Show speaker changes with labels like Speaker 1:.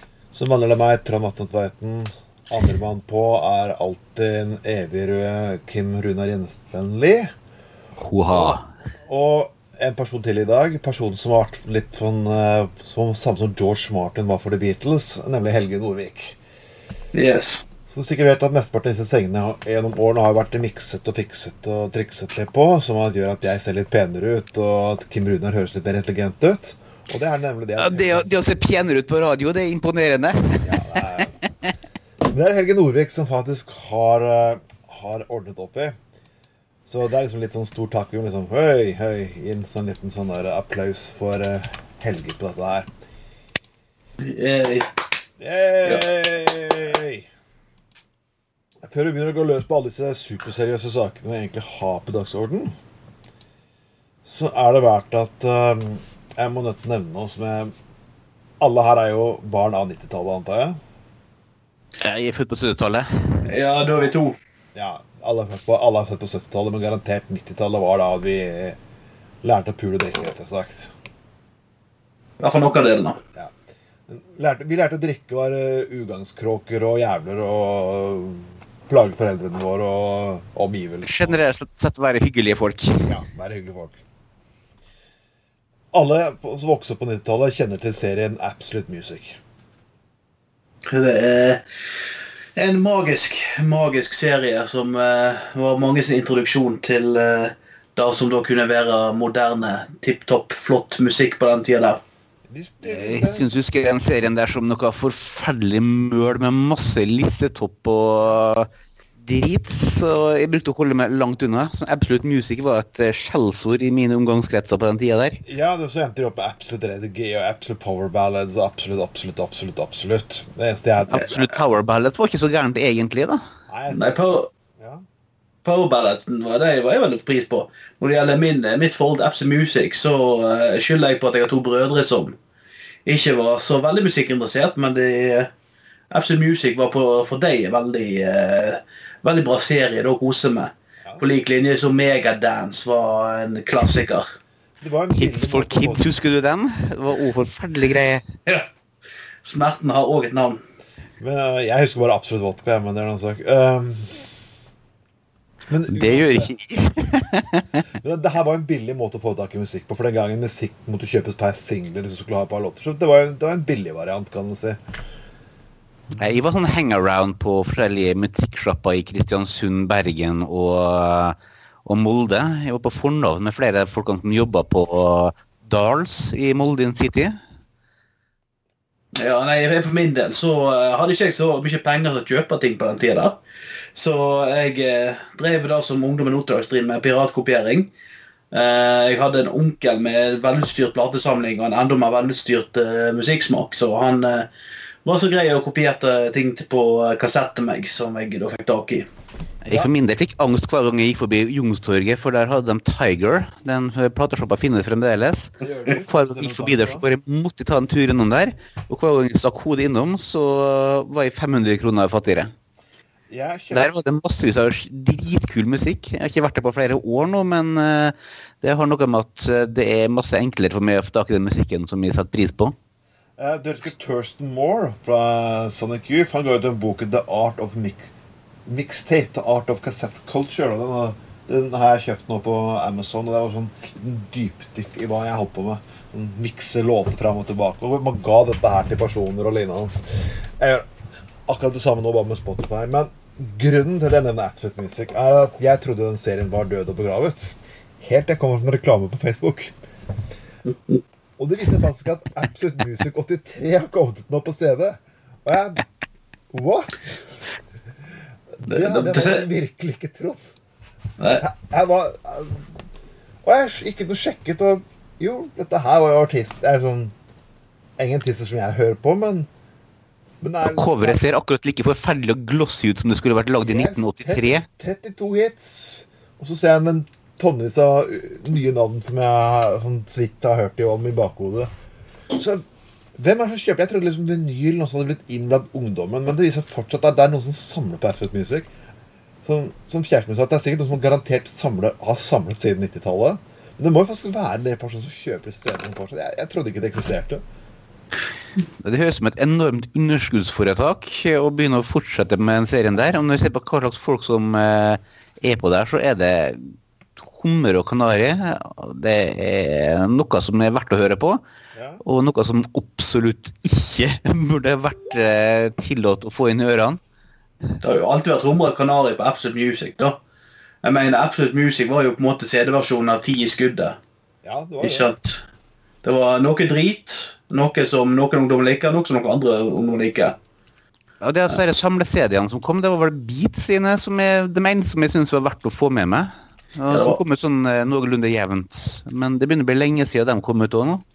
Speaker 1: Som vanlig er det meg, Trond Atten Tveiten. Andremann på er alltid en evig røde Kim Runar Jensenli.
Speaker 2: Hoha.
Speaker 1: Og en person til i dag. Personen som har vært litt sånn eh, som, Samme som George Martin var for The Beatles, nemlig Helge Nordvik.
Speaker 3: Yes.
Speaker 1: Så du sikkert vet at Mesteparten av disse sengene gjennom årene har vært mikset og fikset og trikset litt på, som gjør at jeg ser litt penere ut, og at Kim Runar høres litt mer intelligent ut. Og det er nemlig det
Speaker 2: Ja, det, å- det å se penere ut på radio, det er imponerende.
Speaker 1: Ja, det er, det er Helge Nordvik som faktisk har, eh, har ordnet opp i. Så det er liksom litt sånn stor takk. vi må Liksom, høy, høy, gi en sånn liten sånn der applaus for eh, Helge på dette her.
Speaker 3: Yay.
Speaker 1: Yay! Før vi begynner å gå løs på alle disse superseriøse sakene vi egentlig har på dagsorden, så er det verdt at uh, jeg må nødt til å nevne noe som jeg Alle her er jo barn av 90-tallet, antar jeg?
Speaker 2: Jeg er født på 70-tallet.
Speaker 3: ja, da er vi to.
Speaker 1: Ja, alle er født på, alle er født på 70-tallet, men garantert 90-tallet var da vi lærte å pule og drikke, rett og slett.
Speaker 3: I hvert fall noen av delene.
Speaker 1: Ja. Lærte, vi lærte å drikke, være ugangskråker og jævler og plage foreldrene våre og omgivelsene.
Speaker 2: Generelt sett være hyggelige folk.
Speaker 1: Ja, være hyggelige folk. Alle som vokste opp på 90-tallet, kjenner til serien Absolute Music.
Speaker 3: Det er en magisk, magisk serie som eh, var mange sin introduksjon til eh, det som da kunne være moderne, tipp topp, flott musikk på den tida der.
Speaker 2: Jeg syns du husker den serien der som noe forferdelig møl med masse lissetopp og drit. Så jeg brukte å holde meg langt unna. Så Absolute Music var et eh, skjellsord i mine omgangskretser på den tida der.
Speaker 1: ja, det så endte de opp med Absolute Reggae og Absolute Power Ballads og Absolutt, absolutt, absolutt, absolutt. Det eneste jeg
Speaker 2: Absolute Power Ballads var ikke så gærent egentlig, da.
Speaker 1: Nei,
Speaker 3: Nei, Power,
Speaker 1: ja.
Speaker 3: power Balladen var det jeg var jeg veldig pris på. Når det gjelder min, mitt forhold til Absolute Music, så eh, skylder jeg på at jeg har to brødre som ikke var så veldig musikkinteressert, men det, Absolute Music var på, for deg en veldig, eh, veldig bra serie å kose med.
Speaker 1: Ja.
Speaker 3: På lik linje som Megadance var en klassiker.
Speaker 1: Det var en Hits
Speaker 2: for Kids, husker du den? Det var òg forferdelig greie.
Speaker 3: Ja. Smerten har òg et navn.
Speaker 1: Men øh, Jeg husker bare Absolutt Vodka, men det er en annen sak. Um, men
Speaker 2: Det gjør ikke
Speaker 1: Men det her var en billig måte å få tak i musikk på. For den gangen musikk måtte kjøpes per singler. Hvis du skulle ha et par låter Så det var, det var en billig variant, kan du si.
Speaker 2: Jeg var sånn hangaround på forskjellige musikksjapper i Kristiansund, Bergen og, og Molde. Jeg var på fornavn med flere folk som jobba på Dals i Molde in City.
Speaker 3: Ja, nei, For min del så eh, hadde ikke jeg så mye penger til å kjøpe ting på den tida. Så jeg eh, drev da som ungdommen driver med piratkopiering. Eh, jeg hadde en onkel med velutstyrt platesamling og en enda mer velutstyrt eh, musikksmak, så han eh, var så grei og kopierte ting på eh, kassett til meg, som jeg da fikk tak i.
Speaker 2: Jeg for min del fikk angst hver gang jeg gikk forbi Youngstorget, for der hadde de Tiger. Den platesjappa finnes fremdeles. Hver gang jeg gikk forbi der, så bare måtte jeg ta en tur innom der. Og hver gang jeg stakk hodet innom, så var jeg 500 kroner fattigere. Der var det massevis av dritkul musikk. Jeg har ikke vært der på flere år nå, men eh, det har noe med at eh, det er masse enklere for meg å få tak i den musikken som jeg setter pris på.
Speaker 1: uh, du husker Thurston Moore fra Sonic Youth? Han ga ut den boken The Art of Mix Mixtape. The Art of Cassette Culture. Den, har- den har jeg kjøpt nå på Amazon. Og det var sånn dypdykk i hva jeg holdt på med. Sånn Mikse låter fram og tilbake. Og man ga dette her til personer og lignende. Jeg gjør akkurat det samme nå, bare med Spotify. Men grunnen til at jeg nevner Absolute Music, er at jeg trodde den serien var død og begravet. Helt til jeg kommer fra en reklame på Facebook. Og det viser faktisk at Absolute Music 83 har kommet ut nå på CD. Og jeg What? Det hadde jeg virkelig ikke trodd. Jeg, jeg var Og jeg gikk ut og sjekket, og jo, dette her var jo artist Det er sånn Ingen artister som jeg hører på, men, er,
Speaker 2: Coveret ser akkurat like forferdelig og glossy ut som det skulle vært lagd i 1983.
Speaker 1: 32 hits. Og så ser jeg en tonnevis av nye navn som jeg sånn, svitt har hørt om i bakhodet. Så hvem er det som kjøper? Jeg trodde liksom vinyl også hadde blitt inn blant ungdommen, men det viser fortsatt at det er noen som samler på Absolute Music. som, som kjæresten min sa, det er sikkert noen som garantert samler, har samlet siden 90-tallet. Men det må jo faktisk være en del personer som kjøper disse CD-ene fortsatt. Jeg, jeg trodde ikke det eksisterte.
Speaker 2: Det høres ut som et enormt underskuddsforetak å begynne å fortsette med den serien der. Og når du ser på hva slags folk som eh, er på der, så er det hummer og kanari. Det er noe som er verdt å høre på,
Speaker 1: Ja.
Speaker 2: og noe som absolutt ikke burde vært eh, tillatt å få inn i ørene.
Speaker 3: Det har jo alltid vært hummer og kanari på Absolute Music, da. Jeg mener, Absolute Music var jo på en måte CD-versjonen av Ti i skuddet.
Speaker 1: Ja, det var
Speaker 3: Ikke
Speaker 1: det.
Speaker 3: sant? Det var noe drit, noe som noen ungdommer liker, noe som noen andre ungdommer liker.
Speaker 2: Ja, det er altså disse samle-CD-ene som kom, det var vel Beat sine som er det eneste som jeg syns var verdt å få med meg.
Speaker 3: Ja,
Speaker 2: som kom ut sånn eh, noenlunde jevnt. Men det begynner å bli lenge siden de kom ut òg nå.